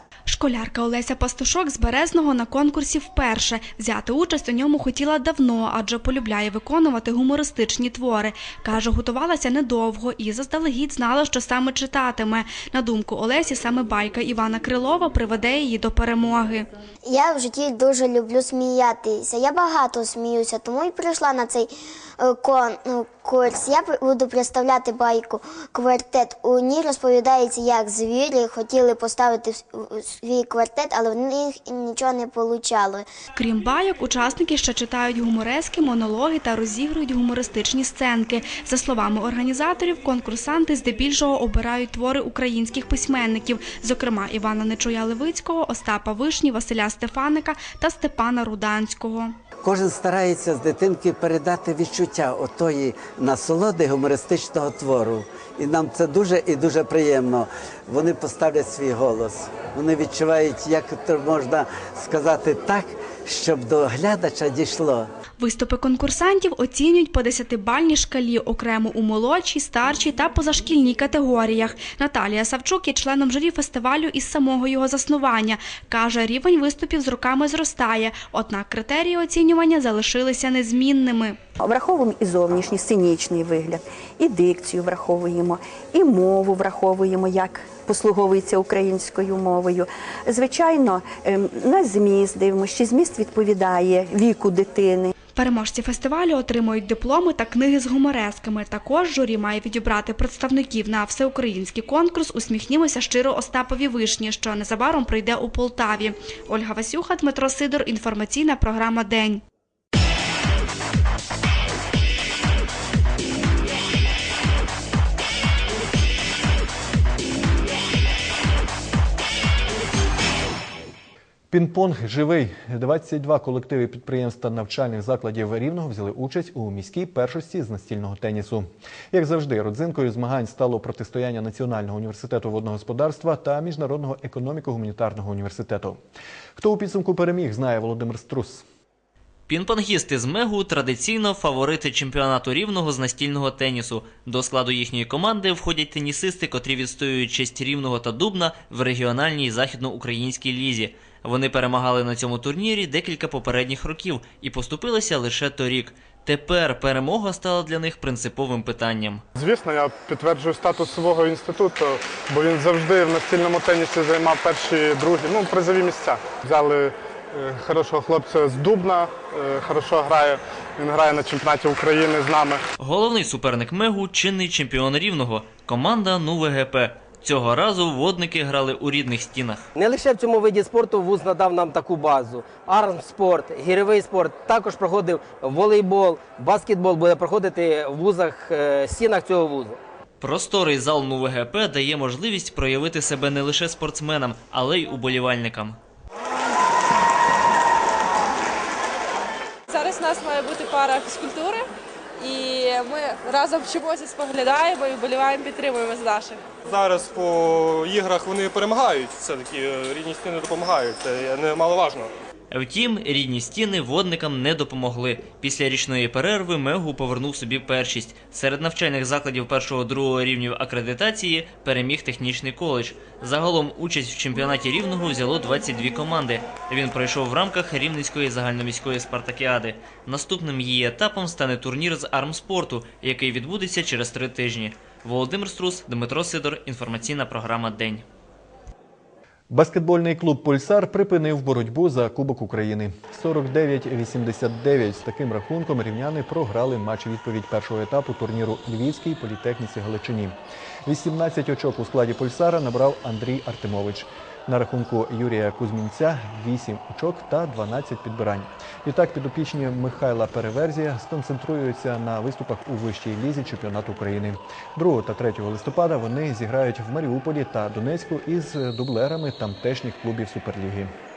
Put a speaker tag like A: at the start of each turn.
A: Школярка Олеся Пастушок з Березного на конкурсі вперше. Взяти участь у ньому хотіла давно, адже полюбляє виконувати гумористичні твори. Каже, готувалася недовго і заздалегідь знала, що саме читатиме. На думку Олесі, саме байка Івана Крилова приведе її до перемоги.
B: Я в житті дуже люблю сміятися. Я багато сміюся, тому і прийшла на цей конкурс. Я пр- буду представляти байку квартет. У ній розповідається, як звірі хотіли поставити свій квартет, але в них нічого не получало.
A: Крім байок, учасники ще читають гуморески, монологи та розігрують гумористичні сценки. За словами організаторів, конкурсанти здебільшого обирають твори українських письменників, зокрема Івана Нечуя Левицького, Остапа Вишні, Василя Стефаника та Степана Руданського.
C: Кожен старається з дитинки передати відчуття отої насолоди гумористичного твору. І нам це дуже і дуже приємно. Вони поставлять свій голос. Вони відчувають, як можна сказати так, щоб до глядача дійшло.
A: Виступи конкурсантів оцінюють по 10-бальній шкалі окремо у молодшій, старшій та позашкільній категоріях. Наталія Савчук є членом журі фестивалю із самого його заснування. Каже, рівень виступів з роками зростає, однак критерії оцінювання залишилися незмінними.
D: Враховуємо і зовнішній сценічний вигляд, і дикцію враховуємо, і мову враховуємо, як послуговується українською мовою. Звичайно, ем, на зміст дивимося, чи зміст відповідає віку дитини.
A: Переможці фестивалю отримують дипломи та книги з гуморесками. Також журі має відібрати представників на всеукраїнський конкурс Усміхнімося щиро Остапові Вишні, що незабаром пройде у Полтаві. Ольга Васюха, Дмитро Сидор. Інформаційна програма День.
E: Пінг-понг живий. 22 колективи підприємств та навчальних закладів Рівного взяли участь у міській першості з настільного тенісу. Як завжди, родзинкою змагань стало протистояння Національного університету водного господарства та Міжнародного економіко-гуманітарного університету. Хто у підсумку переміг, знає Володимир Струс.
F: Пінпонгісти з Мегу традиційно фаворити чемпіонату рівного з настільного тенісу. До складу їхньої команди входять тенісисти, котрі відстоюють честь рівного та дубна в регіональній західноукраїнській лізі. Вони перемагали на цьому турнірі декілька попередніх років і поступилися лише торік. Тепер перемога стала для них принциповим питанням.
G: Звісно, я підтверджую статус свого інституту, бо він завжди в настільному тенісі займав перші, другі, ну, призові місця. Взяли е, хорошого хлопця з Дубна, е, хорошо грає. Він грає на чемпіонаті України з нами.
F: Головний суперник Мегу чинний чемпіон рівного команда НУ ВГП. Цього разу водники грали у рідних стінах.
H: Не лише в цьому виді спорту вуз надав нам таку базу. Армспорт, гірьовий спорт також проходив волейбол, баскетбол буде проходити в вузах, е, стінах цього вузу.
F: Просторий зал НУ ВГП дає можливість проявити себе не лише спортсменам, але й уболівальникам.
I: Зараз у нас має бути пара фізкультури, і ми разом вчимося, споглядаємо і вболіваємо, підтримуємо з наших.
J: Зараз по іграх вони перемагають. Все-таки е, рідні стіни допомагають. Це немаловажно.
F: Втім, рідні стіни водникам не допомогли. Після річної перерви Мегу повернув собі першість. Серед навчальних закладів першого-другого рівнів акредитації переміг технічний коледж. Загалом участь в чемпіонаті рівного взяло 22 команди. Він пройшов в рамках рівненської загальноміської спартакіади. Наступним її етапом стане турнір з армспорту, який відбудеться через три тижні. Володимир Струс, Дмитро Сидор. Інформаційна програма День.
E: Баскетбольний клуб Пульсар припинив боротьбу за Кубок України. 49-89 з таким рахунком рівняни програли матч відповідь першого етапу турніру Львівській політехніці Галичині. 18 очок у складі Пульсара набрав Андрій Артемович. На рахунку Юрія Кузьмінця 8 очок та 12 підбирань. Відтак підопічні Михайла Переверзія сконцентруються на виступах у вищій лізі чемпіонату України. 2 та 3 листопада вони зіграють в Маріуполі та Донецьку із дублерами тамтешніх клубів Суперліги.